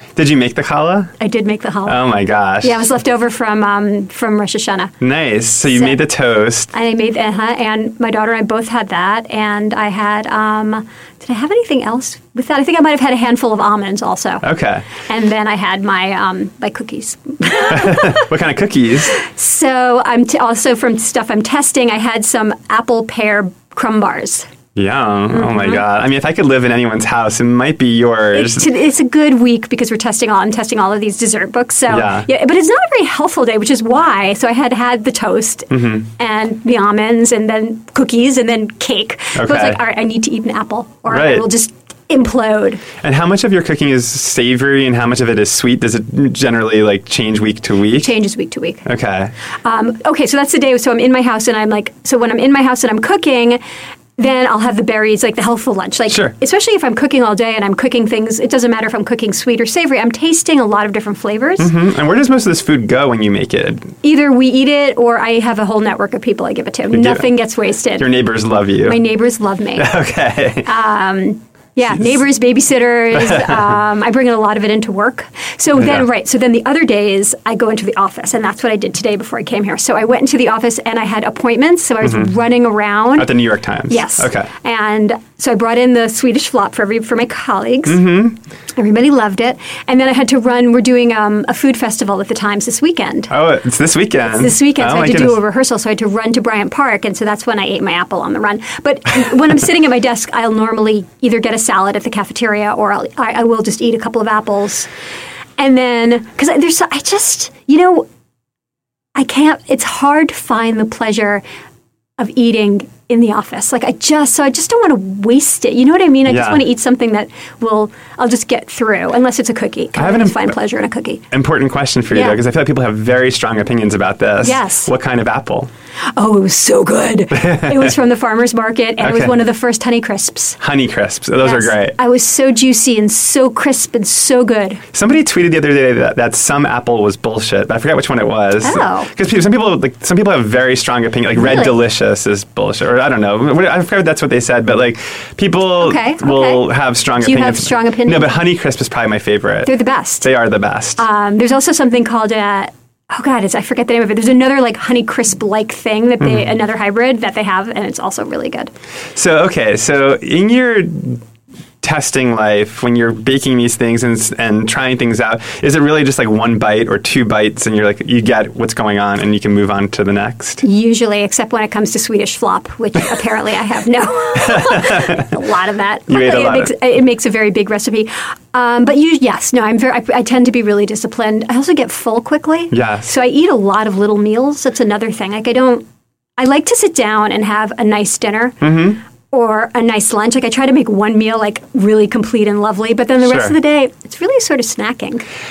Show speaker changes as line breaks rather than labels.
Did you make the challah?
I did make the challah.
Oh my gosh.
yeah, it was left over from um, from Rosh Hashanah.
nice. So you
So-
made the toast.
I made uh and my daughter and I both had that, and I had. Um, did I have anything else with that? I think I might have had a handful of almonds also,
Okay.
and then I had my um, my cookies.
What kind of cookies?
So I'm t- also from stuff I'm testing. I had some apple pear crumb bars.
Yum. Oh my
Mm-hmm.
god. I mean, if I could live in anyone's house, it might be yours.
It's, it's a good week because we're testing all. I'm testing all of these dessert books. So
Yeah.
but it's not a very healthful day, which is why. So I had had the toast
Mm-hmm.
and the almonds, and then cookies, and then cake. So I was
Okay.
like, all right, I need to eat an apple, or I
Right.
will just implode.
and how much of your cooking is savory and how much of it is sweet? Does it generally like change week to week?
Changes week to week.
Okay.
Um, okay, so that's the day. So I'm in my house, and I'm like, so when I'm in my house and I'm cooking. then I'll have the berries, like the healthful lunch. Like,
Sure.
especially if I'm cooking all day and I'm cooking things, it doesn't matter if I'm cooking sweet or savory, I'm tasting a lot of different flavors.
Mm, And where does most of this food go when you make it?
Either we eat it or I have a whole network of people I give it to. Nothing gets wasted.
Your neighbors love you.
My neighbors love me. Um,
okay.
Yeah, neighbors, babysitters. um, I bring a lot of it into work. So then,
Yeah.
right. So then the other days, I go into the office, and that's what I did today before I came here. So I went into the office and I had appointments. So I was running around.
Mm-hmm. At the New York Times.
Yes.
Okay.
And so I brought in the Swedish flop for every for my colleagues. Mm-hmm. Everybody loved it. And then I had to run. We're doing um, a food festival at the Times this weekend.
Oh, it's this weekend.
This weekend,
Oh,
so I
my
had to do
goodness.
a rehearsal. So I had to run to Bryant Park, and so that's when I ate my apple on the run. But when I'm sitting at my desk, I'll normally either get a salad at the cafeteria, or I'll, I, I will just eat a couple of apples, and then because there's so- I just you know I can't. It's hard to find the pleasure of eating in the office. Like I just so I just don't want to waste it. You know what I mean? I just
Yeah.
want to eat something that will I'll just get through, unless it's a cookie. I
have
have
an
to
imp-
find pleasure in a cookie.
Important question for you,
Yeah.
though, because I feel like people have very strong opinions about this.
Yes.
What kind of apple?
Oh, it was so good. it was from the farmer's market, and it was
Okay.
one of the first Honey Crisps.
Honey crisps. Those are great.
I was so juicy and so crisp and so good.
Somebody tweeted the other day that, that some apple was bullshit, but I forget which one it was.
Oh.
Because some people like some people have very strong opinion. Like red
Really?
delicious is bullshit, or I don't know. What- I forget that's what they said, but like people
Okay,
will
okay.
have strong
Do you
opinions.
have strong opinions?
No, but Honey Crisp is probably my favorite.
They're the best.
They are the best.
Um, there's also something called a. Oh God, it's, I forget the name of it. There's another like Honey Crisp like thing that
Mm-hmm.
they another hybrid that they have, and it's also really good.
So okay, so in your testing life, when you're baking these things and s- and trying things out, is it really just like one bite or two bites, and you're like you get what's going on, and you can move on to the next?
Usually, except when it comes to Swedish flop, which apparently I have no a lot of that.
You ate a
Luckily,
lot
it makes
of-
it makes a very big recipe. Um, but you, yes, no, I'm very. I, I tend to be really disciplined. I also get full quickly.
Yes.
So I eat a lot of little meals. That's another thing. Like I don't. I like to sit down and have a nice dinner.
Mm-hmm.
Or a nice lunch. Like I try to make one meal like really complete and lovely, but then the
Sure.
rest of the day, it's really sort of snacking.